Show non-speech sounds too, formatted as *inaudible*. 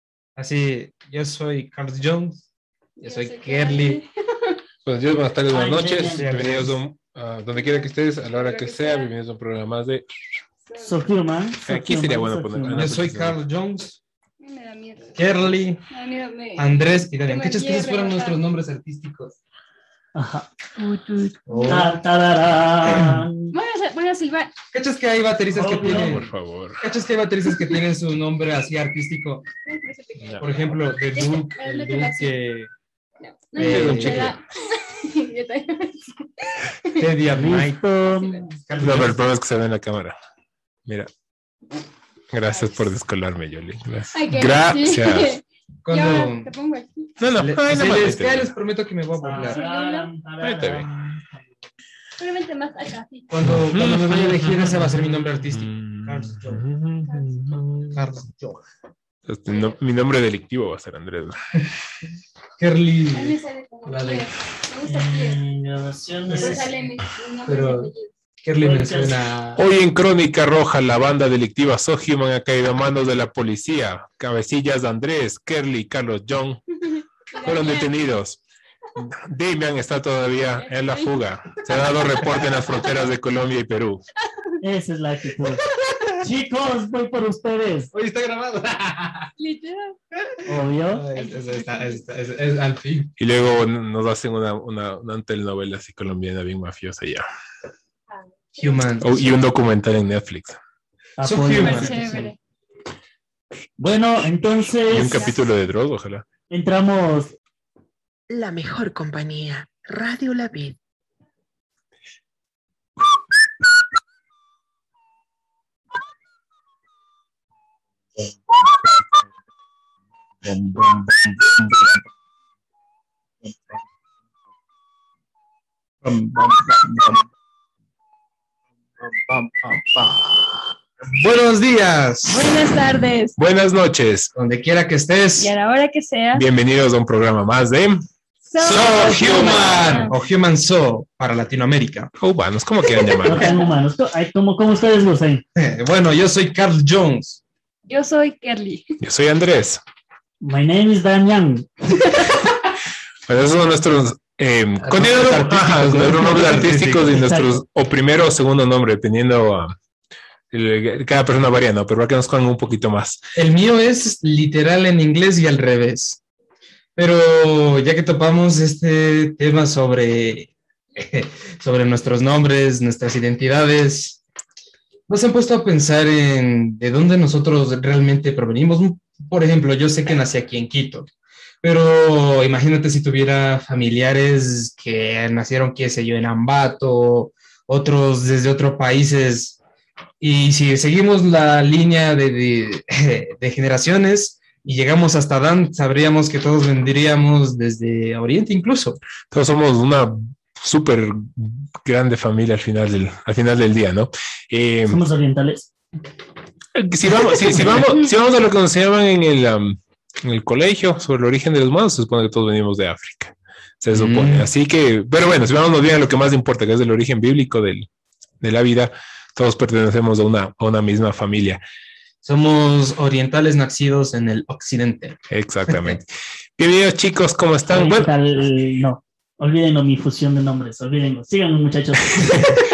Así, yo soy Carlos Jones, yo, soy Kerly. Buenos días, buenas tardes, buenas noches. bien, bien. Bienvenidos a a donde quiera que estés, a la hora que sea. Bienvenidos a un programa más de. Sofía Man. Aquí sería bueno poner- Yo soy Carlos Jones, Me da miedo. Kerly, Me da miedo. Me... Andrés y Daniel. ¿Qué esos fueron nuestros nombres artísticos? Ajá. Oh. Ta- tararán. Voy a, voy a silbar. ¿Cachas que hay bateristas que. Por tienen... favor. ¿Cachas que hay bateristas que tienen su nombre así artístico? Por ejemplo, The Duke, el Duque, No, Eh, *laughs* no, Yo. Teddy. No, pero el problema es que se ve en la cámara. Mira. Gracias por descolarme, Yoli. Gracias. *laughs* Cuando... te pongo aquí. No, no, Le- ay, si no les prometo que me voy a burlar. Ahí te ve. Más acá. sí. Cuando, cuando me vaya a elegir, ese va a ser mi nombre artístico. Mm. Carlos Carlos Jones. Este, no- mi nombre delictivo va a ser Andrés. *laughs* Kerly. de- Pierre. Mm, Pero- y apellido. Kerly me suena... Hoy en Crónica Roja, la banda delictiva So Human ha caído a manos de la policía. Cabecillas de Andrés, Kerly y Carlos John *laughs* fueron detenidos. Damian está todavía en la fuga. Se ha dado reporte en las fronteras de Colombia y Perú. Esa es la actitud. Chicos, voy por ustedes. Hoy está grabado. Literal. Obvio. Es, es- está- es- es- es- al fin. Y luego nos hacen una, una, una telenovela así colombiana bien mafiosa ya. Human. Oh, y un documental en Netflix. So Apoyo. human. Súper chévere. Bueno, Y un entonces capítulo de Dross, ojalá. entramos. La mejor compañía, Radio La Vid. Buenos días. Buenas tardes. Buenas noches. Donde quiera que estés. Y a la hora que sea. Bienvenidos a un programa más de So Human o Human So para Latinoamérica. *laughs* Humanos, ¿cómo quieran No llamar? tan humanos. Ay, como, como ustedes lo saben. Eh, Bueno, yo soy Carl Jones. Yo soy Kerly. Yo soy Andrés. My name is Damian. *laughs* Pues esos son nuestros eh, continuando- artísticos, ajá, ¿no? nuestros nombres artísticos y nuestros, o primero o segundo nombre, dependiendo a cada persona varía, ¿no? Pero para que nos conozcan un poquito más. El mío es literal en inglés y al revés. Pero ya que topamos este tema sobre, *laughs* sobre nuestros nombres, nuestras identidades, nos han puesto a pensar en de dónde nosotros realmente provenimos. Por ejemplo, yo sé que nací aquí en Quito, pero imagínate si tuviera familiares que nacieron, qué sé yo, en Ambato, otros desde otros países. Y si seguimos la línea de, de, *laughs* de generaciones y llegamos hasta Dan, sabríamos que todos vendríamos desde Oriente incluso. Todos somos una súper grande familia al final del, al final del día, ¿no? Eh, Somos orientales. si, vamos, si, si vamos, si vamos a lo que nos enseñaban en el, en el colegio sobre el origen de los humanos, se supone que todos venimos de África. Se supone. Mm. Así que, pero bueno, si vamos bien a lo que más importa, que es el origen bíblico del, de la vida, todos pertenecemos a una, a una misma familia. Somos orientales nacidos en el occidente. Exactamente. Bienvenidos chicos, ¿cómo están? Bueno, no. Olvídenlo mi fusión de nombres. Olvídenlo. Síganme, muchachos.